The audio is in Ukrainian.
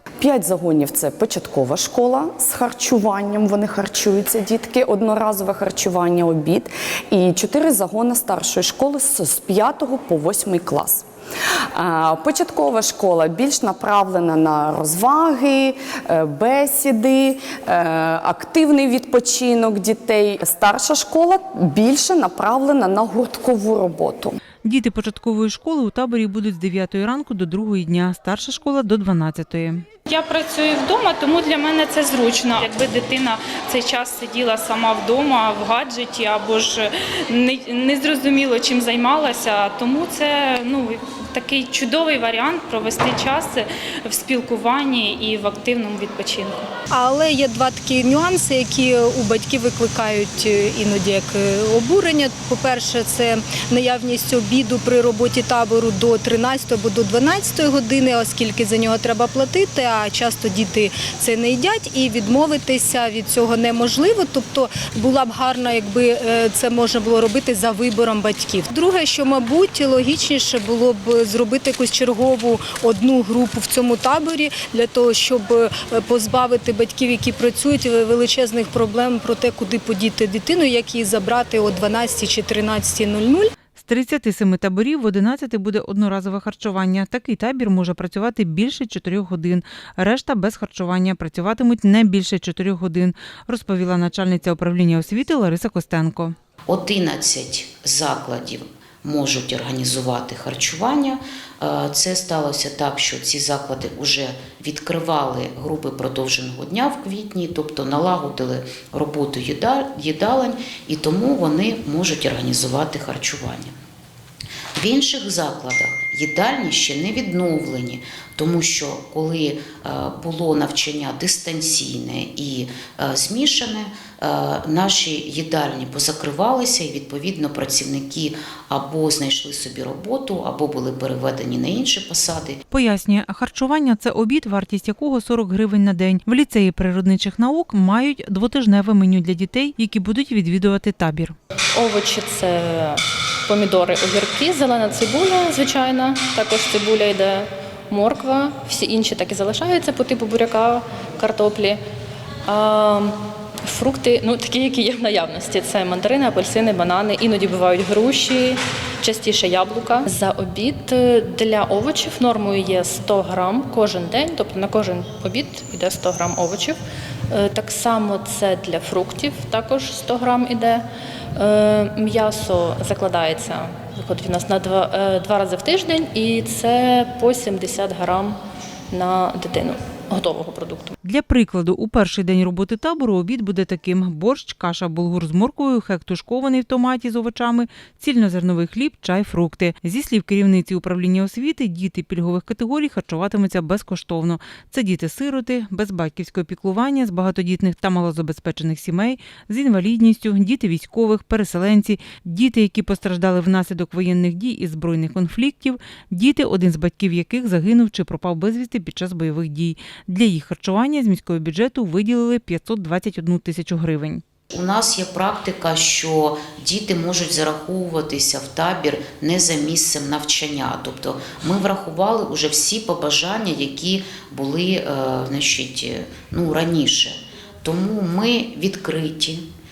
П'ять загонів це початкова школа з харчуванням. Вони харчуються дітки, одноразове харчування, обід. І чотири загони старшої школи з 5 по 8 клас. Початкова школа більш направлена на розваги, е, бесіди, е, активний відпочинок дітей. Старша школа більше направлена на гурткову роботу. Діти початкової школи у таборі будуть з 9 ранку до 2 дня, старша школа до 12. Я працюю вдома, тому для мене це зручно. Якби дитина цей час сиділа сама вдома в гаджеті або ж не, не зрозуміло чим займалася, тому це ну такий чудовий варіант провести час в спілкуванні і в активному відпочинку. Але є два такі нюанси, які у батьків викликають е, іноді як е, обурення. По-перше, це наявність обіду при роботі табору до 13 або до 12 години, оскільки за нього треба платити. А часто діти це не їдять, і відмовитися від цього неможливо. Тобто була б гарна, якби е, це можна було робити за вибором батьків. Друге, що мабуть логічніше було б зробити якусь чергову одну групу в цьому таборі для того, щоб е, позбавити батьків, які працюють величезних проблем про те, куди подіти дитину, як її забрати о 12 чи 13.00. З 37 таборів в 11 буде одноразове харчування. Такий табір може працювати більше 4 годин. Решта без харчування працюватимуть не більше 4 годин, розповіла начальниця управління освіти Лариса Костенко. 11 закладів можуть організувати харчування. Е, Це сталося так, що ці заклади вже відкривали групи продовженого дня в квітні, тобто налагодили роботу їда- їдалень, і тому вони можуть організувати харчування. В інших закладах їдальні ще не відновлені, тому що коли е, було навчання дистанційне і е, змішане, е, наші їдальні позакривалися, і відповідно працівники або знайшли собі роботу, або були переведені на інші посади. Пояснює, харчування це обід, вартість якого 40 гривень на день. В ліцеї природничих наук мають двотижневе меню для дітей, які будуть відвідувати табір. Овочі це помідори, огірки, зелена цибуля, звичайна. Також цибуля йде морква. Всі інші так і залишаються по типу буряка, картоплі. А, фрукти, ну такі, які є в наявності. Це мандарини, апельсини, банани. Іноді бувають груші, частіше яблука. За обід е, для овочів нормою є 100 грам кожен день, тобто на кожен обід йде 100 грам овочів. Е, Так само це для фруктів, також 100 грам іде. Е, М'ясо закладається, виходить у нас на два, два рази в тиждень, і це по 70 грам на дитину готового продукту. Для прикладу, у перший день роботи табору обід буде таким: борщ, каша, булгур з морквою, хек тушкований в томаті з овочами, цільнозерновий хліб, чай, фрукти. Зі слів керівниці управління освіти, діти пільгових категорій харчуватимуться безкоштовно. Це діти-сироти, без батьківського піклування, з багатодітних та малозабезпечених сімей, з інвалідністю, діти військових, переселенці, діти, які постраждали внаслідок воєнних дій і збройних конфліктів, діти, один з батьків яких загинув чи пропав безвісти під час бойових дій. Для їх харчування з міського бюджету виділили 521 тисячу гривень. У нас є практика, що діти можуть зараховуватися в табір не за місцем навчання. Тобто ми врахували вже всі побажання, які були е, значить, е, ну, раніше. Тому ми відкриті.